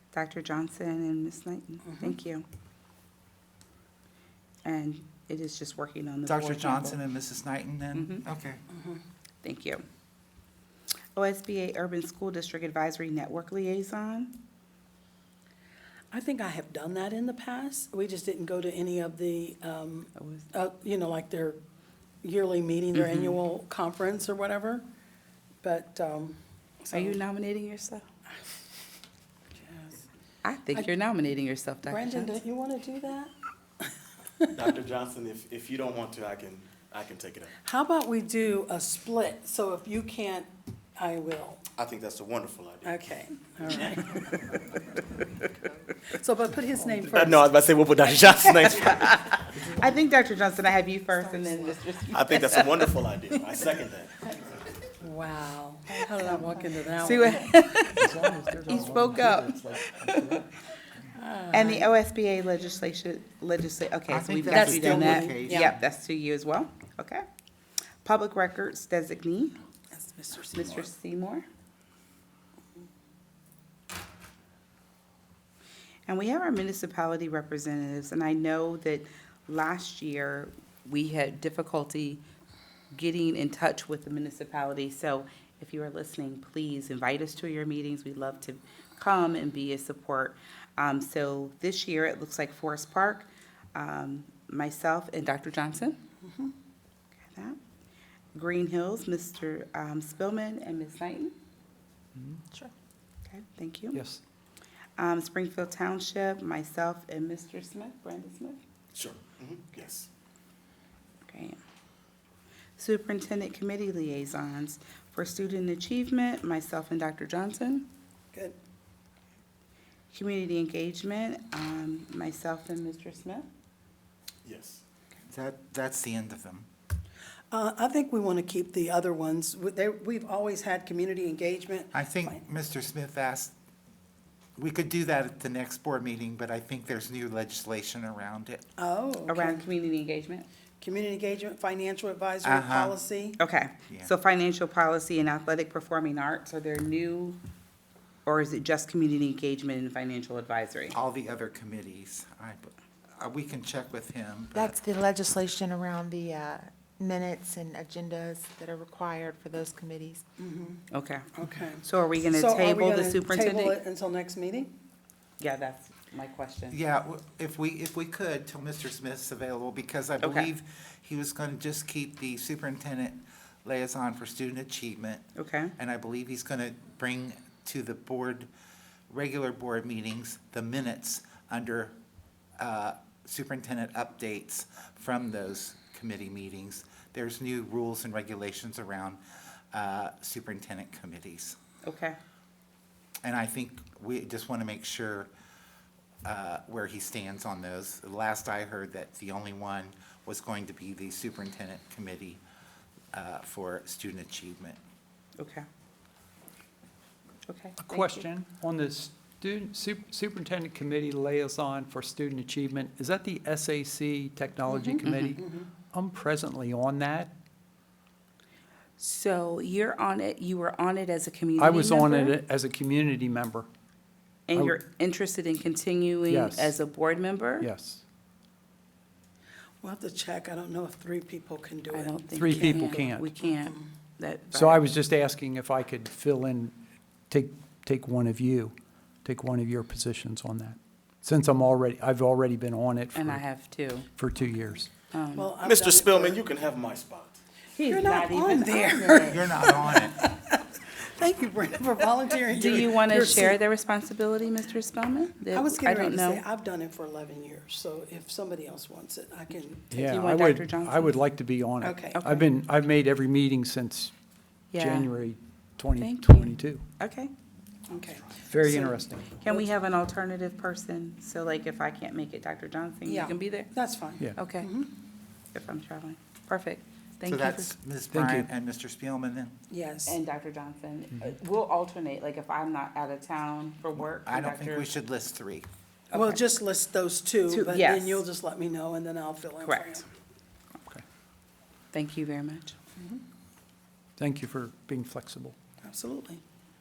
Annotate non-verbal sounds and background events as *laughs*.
Dr. Johnson and Ms. Knighton, thank you. And it is just working on the Mm-hmm. board Dr. level. Johnson and Mrs. Knighton then? Okay. Thank you. OSBA Urban School District Advisory Network Liaison, I think I have done that in the past. We just didn't go to any of the, um, Always. uh, you know, like their yearly meeting, their annual conference or whatever. But, um, so. are you nominating yourself? Yes. I think you're nominating yourself, Dr. Brandon, Johnson. don't you want to do that? Dr. Johnson, if, if you don't want to, I can, I can take it up. How about we do a split? So if you can't, I will. I think that's a wonderful idea. Okay, all right. So, but put his name Uh, first. No, I was about to say, we'll put Dr. Johnson next. I think, Dr. Johnson, I have you first and then Mr. Smith. I think that's a wonderful idea. I second that. Wow, how did I walk into that See one? what? He spoke up. And the OSBA legislation, legislate, okay, I so think we've that's actually still done that. the case. Yep, that's to you as well, okay. Public Records Designee, That's Mr. Mr. Seymour. And we have our municipality representatives, and I know that last year, we had difficulty getting in touch with the municipality. So if you are listening, please invite us to your meetings. We'd love to come and be a support. Um, so this year, it looks like Forest Park, um, myself and Dr. Johnson. Got that. Green Hills, Mr. um, Spillman and Ms. Knighton. Mm-hmm. Sure. Okay, thank you. Yes. Um, Springfield Township, myself and Mr. Smith, Brandon Smith. Sure. Mhm. Yes. Great. Superintendent Committee Liaisons for Student Achievement, myself and Dr. Johnson. Good. Community Engagement, um, myself and Mr. Smith. Yes. That, that's the end of them. Uh, I think we want to keep the other ones. We- they- We've always had community engagement. I think Mr. Smith asked, we could do that at the next board meeting, but I think there's new legislation around it. Oh, okay. Around community engagement? Community engagement, financial advisory, Uh-huh. policy. Okay, Yeah. so financial policy and athletic performing arts, are there new, or is it just community engagement and financial advisory? All the other committees, I, uh, we can check with him. but- That's the legislation around the uh, minutes and agendas that are required for those committees. Okay, Okay. so are we gonna So are we table gonna the table superintendent? it Until next meeting? Yeah, that's my question. Yeah, w- if we, if we could, till Mr. Smith's available, because I Okay. believe he was going to just keep the superintendent liaison for student achievement. Okay, And I believe he's going to bring to the board, regular board meetings, the minutes under uh, superintendent updates from those committee meetings. There's new rules and regulations around uh, superintendent committees. okay, And I think we just want to make sure uh, where he stands on those. Last I heard that the only one was going to be the superintendent committee uh, for student achievement. okay. Okay. thank A you. question on the student, sup- superintendent committee liaison for student achievement, is that the SAC Technology Mm-hmm, Committee? I'm presently on that. So you're on it, you were on it as a community I was on member, it as a community member, And I- you're interested in continuing Yes. as a board member? yes. We'll have to check. I don't know if three people can do I it. don't think. Three we people can. can't. We can't. That. So I was just asking if I could fill in, take, take one of you, take one of your positions on that. Since I'm already, I've already been on it And I for, have two. for two years. Well, I've done Mr. it Spillman, you can have my spot. You're not *laughs* on there. You're not on it. for- Thank you, Brenda, for volunteering. Do your- you want to your share seat. the responsibility, Mr. Spellman? I was getting ready don't to say, know. I've done it for 11 years, so if somebody else wants it, I can. Yeah, I want Dr. would, I Johnson? would like to be on it. Okay. Okay. I've been, I've made every meeting since Yeah. January you. 2022. Okay. Okay. Very So- interesting. Can we have an alternative person? So like if I can't make it, Dr. Johnson, you Yeah. Mm-hmm. can be there? That's fine. Yeah. Okay. If I'm traveling. Perfect. Thank So you. for- that's Ms. Thank you. Bryant and Mr. Spielman, and Yes. And Dr. Johnson, Uh, we'll alternate, like if I'm not out of town for work. Mm-hmm. I and don't think Dr. we should list three. Well, just list those two, Two, but yes. then you'll just let me know, and then I'll fill in for you. Correct. Thank you very much. Thank you for being flexible. Absolutely.